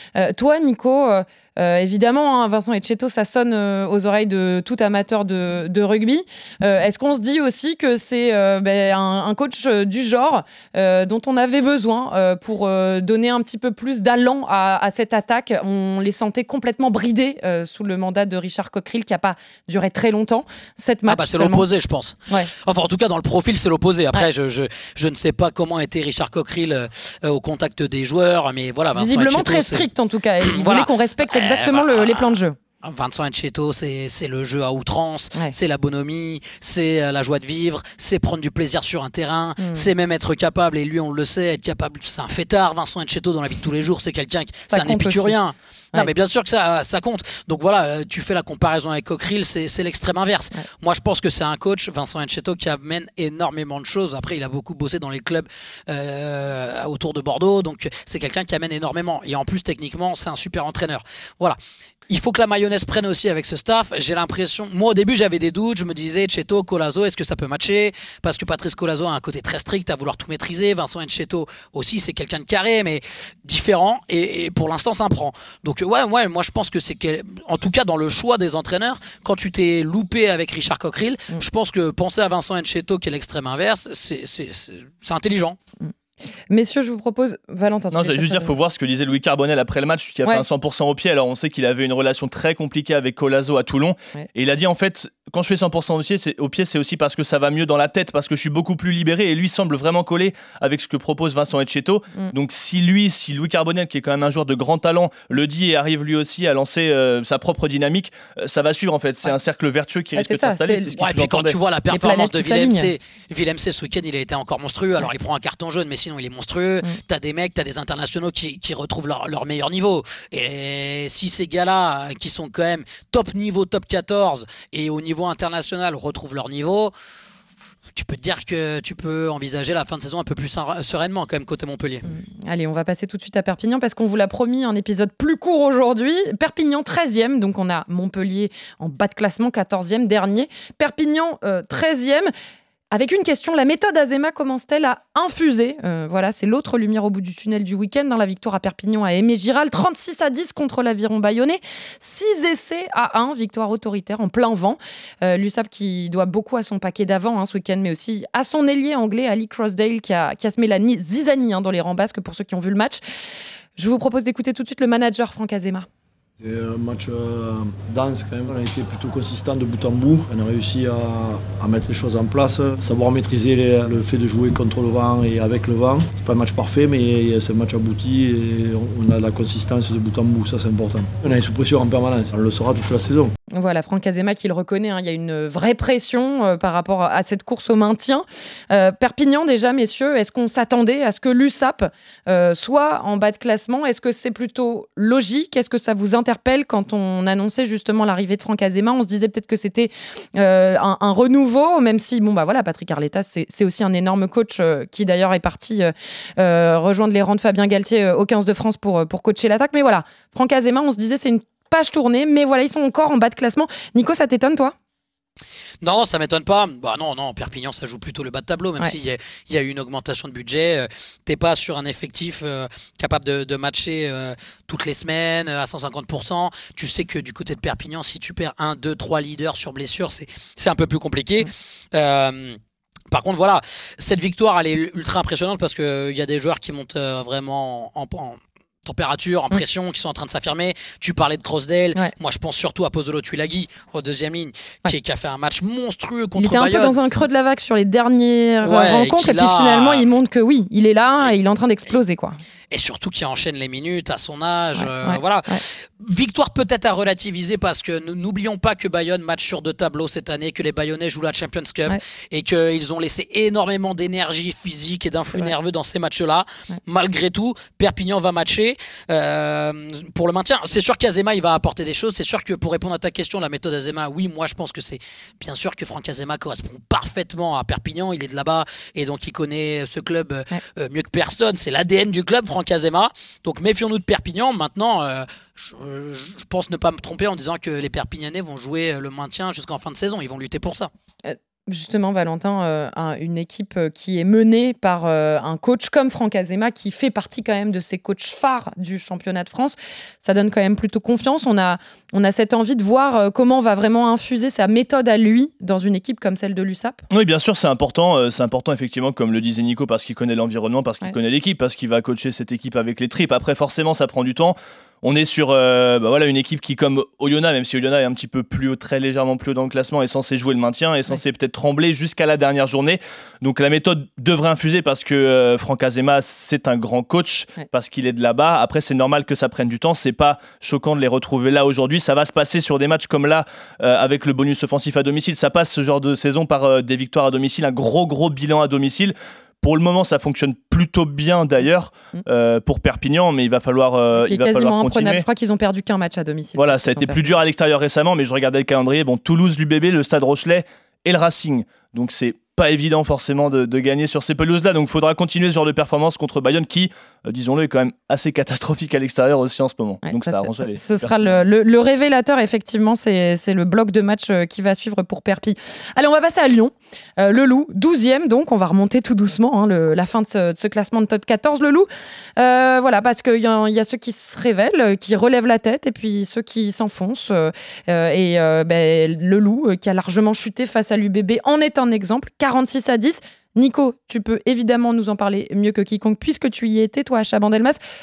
toi, Nico, évidemment, hein, Vincent Etcheto, ça sonne aux oreilles de tout amateur de, de rugby. Est-ce qu'on se dit aussi que c'est ben, un, un, coach du genre dont on avait besoin pour donner un petit peu plus d'allant à, à, cette attaque? On les sentait complètement bridé euh, sous le mandat de Richard Cockerill qui n'a pas duré très longtemps. Cette match, ah bah c'est l'opposé, je pense. Enfin, en tout cas, dans le profil, c'est l'opposé. Après, je, je, je, ne sais pas comment était Richard Cockerill euh, au contact des joueurs, mais voilà. Visiblement très strict en tout cas. Il voulait qu'on respecte exactement les plans de jeu. Vincent Enchetto, c'est le jeu à outrance, c'est la bonhomie, c'est euh, la joie de vivre, c'est prendre du plaisir sur un terrain, mm. c'est même être capable, et lui on le sait, être capable, c'est un fêtard, Vincent Enchetto dans la vie de tous les jours, c'est quelqu'un, c'est un épicurien. Non, mais bien sûr que ça, ça compte. Donc voilà, euh, tu fais la comparaison avec Cockerill, c'est l'extrême inverse. Moi, je pense que c'est un coach, Vincent Enchetto, qui amène énormément de choses. Après, il a beaucoup bossé dans les clubs euh, autour de Bordeaux, donc c'est quelqu'un qui amène énormément. Et en plus, techniquement, c'est un super entraîneur. Voilà. Il faut que la mayonnaise prenne aussi avec ce staff. J'ai l'impression, moi au début j'avais des doutes, je me disais Cheto, Colazo, est-ce que ça peut matcher? Parce que Patrice Colazo a un côté très strict à vouloir tout maîtriser. Vincent Encheto aussi, c'est quelqu'un de carré, mais différent. Et, pour l'instant, ça prend. Donc ouais, ouais, moi je pense que c'est en tout cas dans le choix des entraîneurs, quand tu t'es loupé avec Richard Cockerill, mm. je pense que penser à Vincent Encheto qui est l'extrême inverse, c'est intelligent. Mm. Messieurs, je vous propose. Valentin. Non, j'allais juste dire, il faut voir ce que disait Louis Carbonel après le match, qui a fait un 100% au pied. Alors, on sait qu'il avait une relation très compliquée avec Colazo à Toulon. Et il a dit, en fait, quand je fais 100% au pied, c'est, au pied, c'est aussi parce que ça va mieux dans la tête, parce que je suis beaucoup plus libéré. Et lui semble vraiment collé avec ce que propose Vincent Etcheto. Mm. Donc, si lui, si Louis Carbonel, qui est quand même un joueur de grand talent, le dit et arrive lui aussi à lancer euh, sa propre dynamique, euh, ça va suivre, en fait. C'est un cercle vertueux qui risque de s'installer. C'est et puis quand tu vois la performance de Willem C, Willem C ce week-end, il a été encore monstrueux. Alors, il prend un carton jaune, mais sinon, il est monstrueux. Mm. T'as des mecs, t'as des internationaux qui, retrouvent leur, meilleur niveau. Et si ces gars-là, qui sont quand même top niveau, top 14, et au niveau international, retrouvent leur niveau, tu peux te dire que tu peux envisager la fin de saison un peu plus sereinement quand même côté Montpellier. Mm. Allez, on va passer tout de suite à Perpignan parce qu'on vous l'a promis, un épisode plus court aujourd'hui. Perpignan 13e, donc on a Montpellier en bas de classement 14e, dernier. Perpignan 13e. Avec une question, la méthode Azema commence-t-elle à infuser euh, Voilà, c'est l'autre lumière au bout du tunnel du week-end. Dans la victoire à Perpignan à Aimé Giral, 36 à 10 contre l'Aviron Bayonnais, 6 essais à 1, victoire autoritaire en plein vent. Euh, L'USAP qui doit beaucoup à son paquet d'avant hein, ce week-end, mais aussi à son ailier anglais, Ali Crossdale, qui a, qui a semé la zizanie hein, dans les rangs basques pour ceux qui ont vu le match. Je vous propose d'écouter tout de suite le manager Franck Azema. C'est un match euh, dense quand même. On a été plutôt consistant de bout en bout. On a réussi à, mettre les choses en place, savoir maîtriser le fait de jouer contre le vent et avec le vent. C'est pas un match parfait, mais c'est un match abouti et on a la consistance de bout en bout. Ça, c'est important. On est sous pression en permanence. On le saura toute la saison. Voilà, Franck Azema qui le reconnaît, hein, il y a une vraie pression euh, par rapport à cette course au maintien. Euh, Perpignan déjà, messieurs, est-ce qu'on s'attendait à ce que l'USAP euh, soit en bas de classement? Est-ce que c'est plutôt logique? Est-ce que ça vous interpelle? Quand on annonçait justement l'arrivée de Franck Azema On se disait peut-être que c'était un, renouveau, même si, bon, bah voilà, Patrick Arletta, c'est aussi un énorme coach qui d'ailleurs est parti rejoindre les rangs de Fabien Galtier au 15 de France pour, pour coacher l'attaque. Mais voilà, Franck Azema, on se disait c'est une page tournée, mais voilà, ils sont encore en bas de classement. Nico, ça t'étonne, toi? Non, ça m'étonne pas. Bah non, non, Perpignan, ça joue plutôt le bas de tableau, même s'il y, a eu une augmentation de budget. Euh, t'es pas sur un effectif euh, capable de, matcher euh, toutes les semaines à 150%. Tu sais que du côté de Perpignan, si tu perds 1, 2, 3 leaders sur blessure, c'est un peu plus compliqué. par contre, voilà, cette victoire, elle est ultra impressionnante parce qu'il y a des joueurs qui montent vraiment en, en, température, en mm. pression, qui sont en train de s'affirmer. Tu parlais de Crossdale. Moi, je pense surtout à Pozzolo Tuilagi, au deuxième ligne, qui, qui, a fait un match monstrueux contre Bayonne. Il était un peu dans un creux de la vague sur les dernières rencontres. Et, puis finalement, il montre que oui, il est là et il est en train d'exploser. quoi et surtout qui enchaîne les minutes à son âge. Euh, voilà. Victoire peut-être à relativiser parce que n'oublions pas que Bayonne match sur deux tableaux cette année, que les Bayonnais jouent la Champions Cup et qu'ils ont laissé énormément d'énergie physique et d'influx nerveux dans ces matchs-là. Malgré tout, Perpignan va matcher euh, pour le maintien. C'est sûr qu'Azema il va apporter des choses. C'est sûr que pour répondre à ta question, la méthode Azema, oui, moi je pense que c'est bien sûr que Franck Azema correspond parfaitement à Perpignan. Il est de là-bas et donc il connaît ce club euh, mieux que personne. C'est l'ADN du club. Franck Azema. Donc méfions-nous de Perpignan. Maintenant, euh, je, pense ne pas me tromper en disant que les Perpignanais vont jouer le maintien jusqu'en fin de saison. Ils vont lutter pour ça. Justement, Valentin, euh, une équipe euh, qui est menée par euh, un coach comme Franck Azema, qui fait partie quand même de ces coachs phares du championnat de France, ça donne quand même plutôt confiance. On a, on a cette envie de voir comment va vraiment infuser sa méthode à lui dans une équipe comme celle de l'USAP. Oui, bien sûr, c'est important. c'est important, effectivement, comme le disait Nico, parce qu'il connaît l'environnement, parce qu'il connaît l'équipe, parce qu'il va coacher cette équipe avec les tripes. Après, forcément, ça prend du temps. On est sur bah voilà, une équipe qui, comme Oyonnax, même si Oyonnax est un petit peu plus haut, très légèrement plus haut dans le classement, est censé jouer le maintien, est censé peut-être trembler jusqu'à la dernière journée. Donc la méthode devrait infuser parce que euh, Franck Azema, c'est un grand coach, parce qu'il est de là-bas. Après, c'est normal que ça prenne du temps. C'est pas choquant de les retrouver là aujourd'hui. Ça va se passer sur des matchs comme là, euh, avec le bonus offensif à domicile. Ça passe ce genre de saison par euh, des victoires à domicile, un gros, gros bilan à domicile. Pour le moment, ça fonctionne plutôt bien d'ailleurs mm. pour Perpignan, mais il va falloir, il, va falloir continuer. Je crois qu'ils ont perdu qu'un match à domicile. Voilà, ça a été plus dur à l'extérieur récemment, mais je regardais le calendrier. Bon, Toulouse, l'UBB, le Stade Rochelet et le Racing. Donc c'est pas évident forcément de, gagner sur ces pelouses-là. Donc il faudra continuer ce genre de performance contre Bayonne qui, euh, disons-le, est quand même assez catastrophique à l'extérieur aussi en ce moment. Donc ça, arrange les. Ce sera le, révélateur, effectivement, c'est le bloc de match euh, qui va suivre pour Perpi. Allez, on va passer à Lyon. Euh, le Loup, 12e, donc on va remonter tout doucement, hein, la fin de ce, classement de top 14. Le Loup, voilà, parce qu'il y, y, a ceux qui se révèlent, qui relèvent la tête, et puis ceux qui s'enfoncent. et ben, le Loup, qui a largement chuté face à l'UBB, en est un exemple. 46 à 10. Nico, tu peux évidemment nous en parler mieux que quiconque puisque tu y étais, toi, à Chabandelmas.